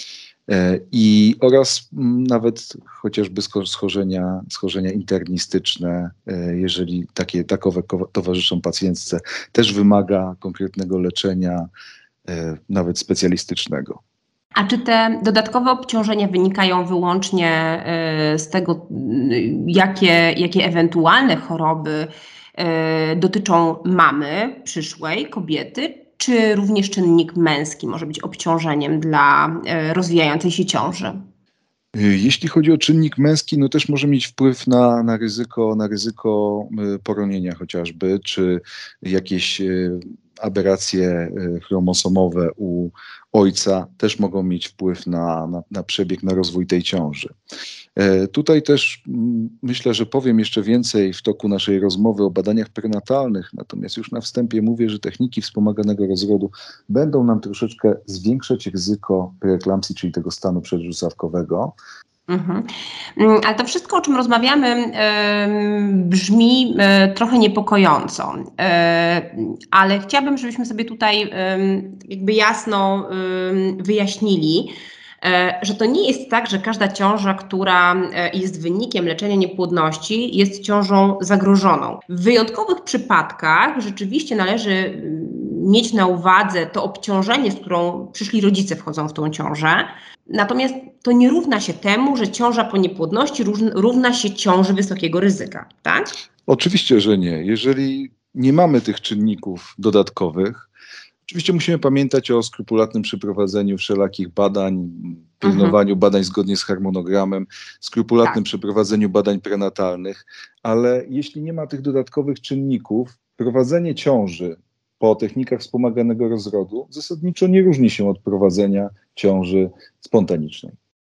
E, i oraz nawet chociażby schorzenia, schorzenia internistyczne, e, jeżeli takie takowe towarzyszą pacjentce, też wymaga konkretnego leczenia, e, nawet specjalistycznego. A czy te dodatkowe obciążenia wynikają wyłącznie z tego, jakie, jakie ewentualne choroby dotyczą mamy przyszłej kobiety, czy również czynnik męski może być obciążeniem dla rozwijającej się ciąży? Jeśli chodzi o czynnik męski, no też może mieć wpływ na, na, ryzyko, na ryzyko poronienia chociażby, czy jakieś aberracje chromosomowe u ojca też mogą mieć wpływ na, na, na przebieg, na rozwój tej ciąży. E, tutaj też mm, myślę, że powiem jeszcze więcej w toku naszej rozmowy o badaniach prenatalnych, natomiast już na wstępie mówię, że techniki wspomaganego rozrodu będą nam troszeczkę zwiększać ryzyko preeklampsji, czyli tego stanu przedrzucawkowego. Mhm. Mm, ale to wszystko, o czym rozmawiamy, brzmi e, trochę niepokojąco, e, ale chciałabym, żebyśmy sobie tutaj jakby jasno wyjaśnili, E, że to nie jest tak, że każda ciąża, która jest wynikiem leczenia niepłodności, jest ciążą zagrożoną. W wyjątkowych przypadkach rzeczywiście należy mieć na uwadze to obciążenie, z którą przyszli rodzice wchodzą w tą ciążę. Natomiast to nie równa się temu, że ciąża po niepłodności równa się ciąży wysokiego ryzyka, tak? Oczywiście, że nie. Jeżeli nie mamy tych czynników dodatkowych, Oczywiście musimy pamiętać o skrupulatnym przeprowadzeniu wszelakich badań, pilnowaniu mhm. badań zgodnie z harmonogramem, skrupulatnym tak. przeprowadzeniu badań prenatalnych, ale jeśli nie ma tych dodatkowych czynników, prowadzenie ciąży po technikach wspomaganego rozrodu zasadniczo nie różni się od prowadzenia ciąży spontanicznej.